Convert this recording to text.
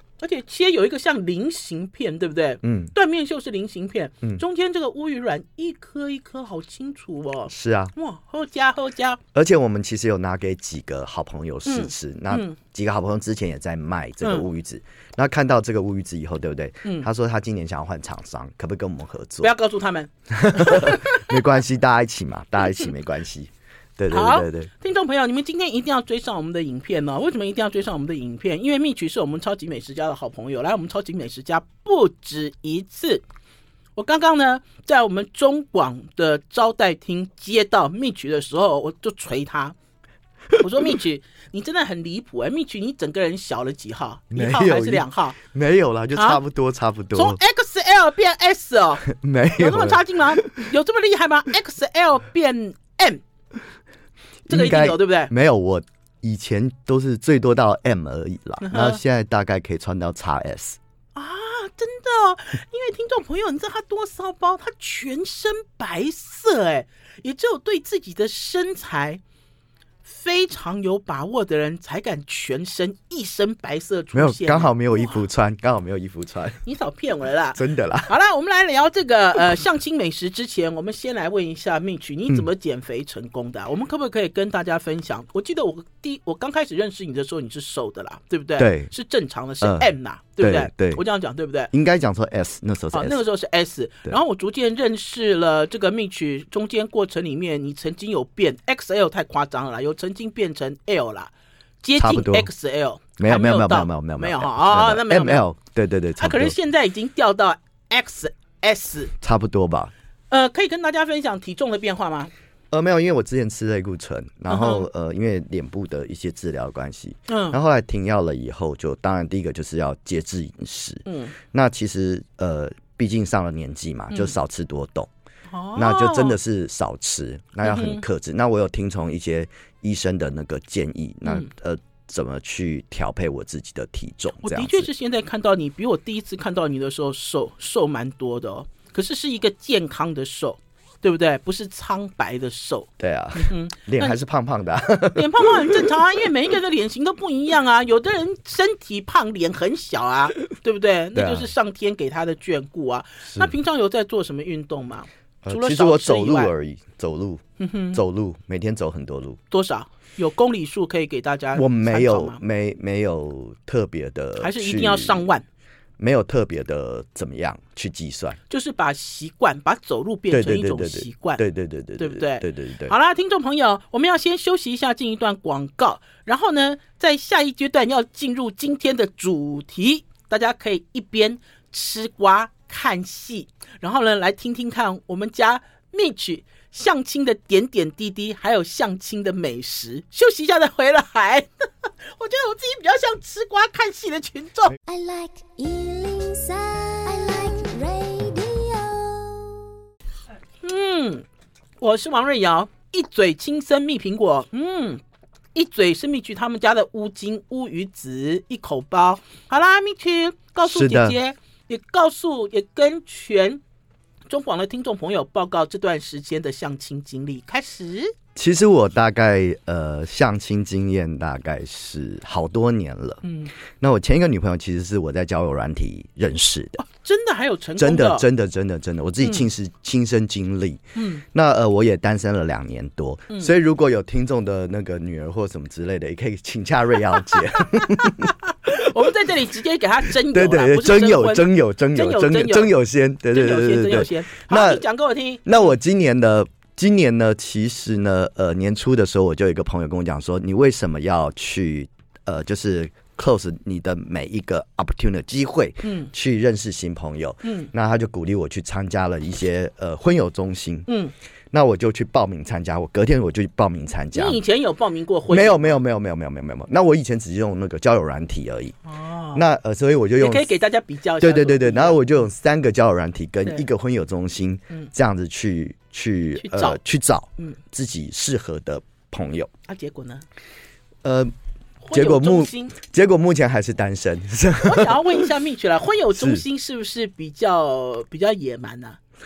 而且切有一个像菱形片，对不对？嗯，断面秀是菱形片，嗯中间这个乌鱼卵一颗一颗好清楚哦，是啊，哇，后加后加，而且我们其实有拿给几个好朋友试吃，那嗯几个好朋友之前也在卖这个乌鱼子，那看到这个乌鱼子以后，对不对？嗯他说他今年想要换厂商，可不可以跟我们合作不？要告诉他们。没关系，大家一起嘛，大家一起没 关系。对对好对对对，听众朋友，你们今天一定要追上我们的影片哦！为什么一定要追上我们的影片？因为蜜曲是我们超级美食家的好朋友，来我们超级美食家不止一次。我刚刚呢，在我们中广的招待厅接到蜜曲的时候，我就捶他，我说：“蜜 曲，你真的很离谱哎！蜜曲，你整个人小了几号？一号没有还是一两号？没有啦，就好差不多差不从多， XL 变 S 哦，没有 有这么啦差劲吗？有这么厉害吗？XL 变 M，这个一应定该有对不对？没有我。以前都是最多到 M 而已啦，嗯哼那现在大概可以穿到 x S，啊，真的 哦，因为听众朋友，你知道他多骚包，他全身白色，哎，也只有对自己的身材非常有把握的人，才敢全身一身白色出没有现。啊刚好，没有衣服穿，刚好没有衣服穿，你少骗我了啦！真的啦。好了，我们来聊这个呃相亲美食之前，我们先来问一下蜜曲，你怎么减肥成功嗯的啊、我们可不可以跟大家分享？我记得我第我刚开始认识你的时候，你是瘦的啦，对不对？对是正常的，是嗯 M 啦，对不对对我这样讲对不对？应该讲说 S 那时候是好，啊那 S，个时候是 S，对然后我逐渐认识了这个命曲，中间过程里面你曾经有变 XL 太夸张了啦，有曾经变成 L 啦，接近差不多 XL，没有还没有没有没到有没有没有没有哈啊，那没有 M 没有， L 对对对，他差不可多是现在已经掉到 XS，差不多吧。呃，可以跟大家分享体重的变化吗？呃，没有，因为我之前吃类固醇，然后、呃，因为脸部的一些治疗的关系，嗯然后后来停药了以后就，当然第一个就是要节制饮食。嗯，那其实呃，毕竟上了年纪嘛，就少吃多动，哦那就真的是少吃，那要嗯很哼克制。那我有听从一些医生的那个建议，那、嗯呃，怎么去调配我自己的体重？我这的样确子。是现在看到你，比我第一次看到你的时候瘦瘦蛮多的哦，可是是一个健康的瘦，对不对？不是苍白的瘦。对啊，嗯脸还是胖胖的啊、脸胖胖很正常啊，因为每一个人的脸型都不一样啊。有的人身体胖，脸很小啊，对不对？对啊那就是上天给他的眷顾啊。是那平常有在做什么运动吗？呃除了其实我少吃走以路外嗯而已，走路，走路，每天走很多路。多少？有公里数可以给大家？我没有，呃没没有特别的，啊还是一定要上，万？没有特别的怎么样去计算，就是把习惯，把走路变对成对一对种对习对，惯。对对对对对不对对对对对，好啦，听众朋友，我们要先休息一下，进一段广告，然后呢，在下一阶段要进入今天的主题，大家可以一边吃瓜看戏，然后呢，来听听看我们家 Mitch 相亲的点点滴滴，还有相亲的美食。休息一下再回来， 我觉得我自己比较像吃瓜看戏的群众。 I like Ealing Sound. I like radio. 嗯，我是王瑞瑶，一嘴亲生蜜苹果，嗯，一嘴是蜜橘他们家的乌金乌鱼子，一口包。好啦，蜜橘告诉是姐的姐，也告诉也跟全中广的听众朋友报告这段时间的相亲经历。开始，其实我大概呃相亲经验大概是好多年了，嗯，那我前一个女朋友其实是我在交友软体认识的，真的还有成真功的哦，真的真的真的，我自己亲身亲身经历，嗯，那呃，我也单身了两年多，所以如果有听众的那个女儿或什么之类的，也可以请假瑞瑶 姐。我们在这里直接给他真对友啦，对对，不是真有婚真有真真有有真真有真有先，对对真有对先真对有对对。先。好，那你讲给我听。那我今年的今年呢，其实呢，呃，年初的时候，我就有一个朋友跟我讲说，你为什么要去呃，就是 close 你的每一个 opportunity 机会，嗯去认识新朋友。嗯那他就鼓励我去参加了一些呃婚友中心，嗯，那我就去报名参加，我隔天我就去报名参加。你以前有报名过婚？没有没有没有没有没有没有没有，那我以前只是用那个交友软体而已。哦，那呃，所以我就也用可以给大家比较一下。对对对对，怎么不一样然后我就有三个交友软体对跟一个婚友中心嗯这样子去去去找呃去找嗯自己适合的朋友。啊，结果呢？呃，婚结友果中目心，结果目前还是单身， 我想要问一下蜜雪了，婚友中心是不是比较比较野蛮呢、啊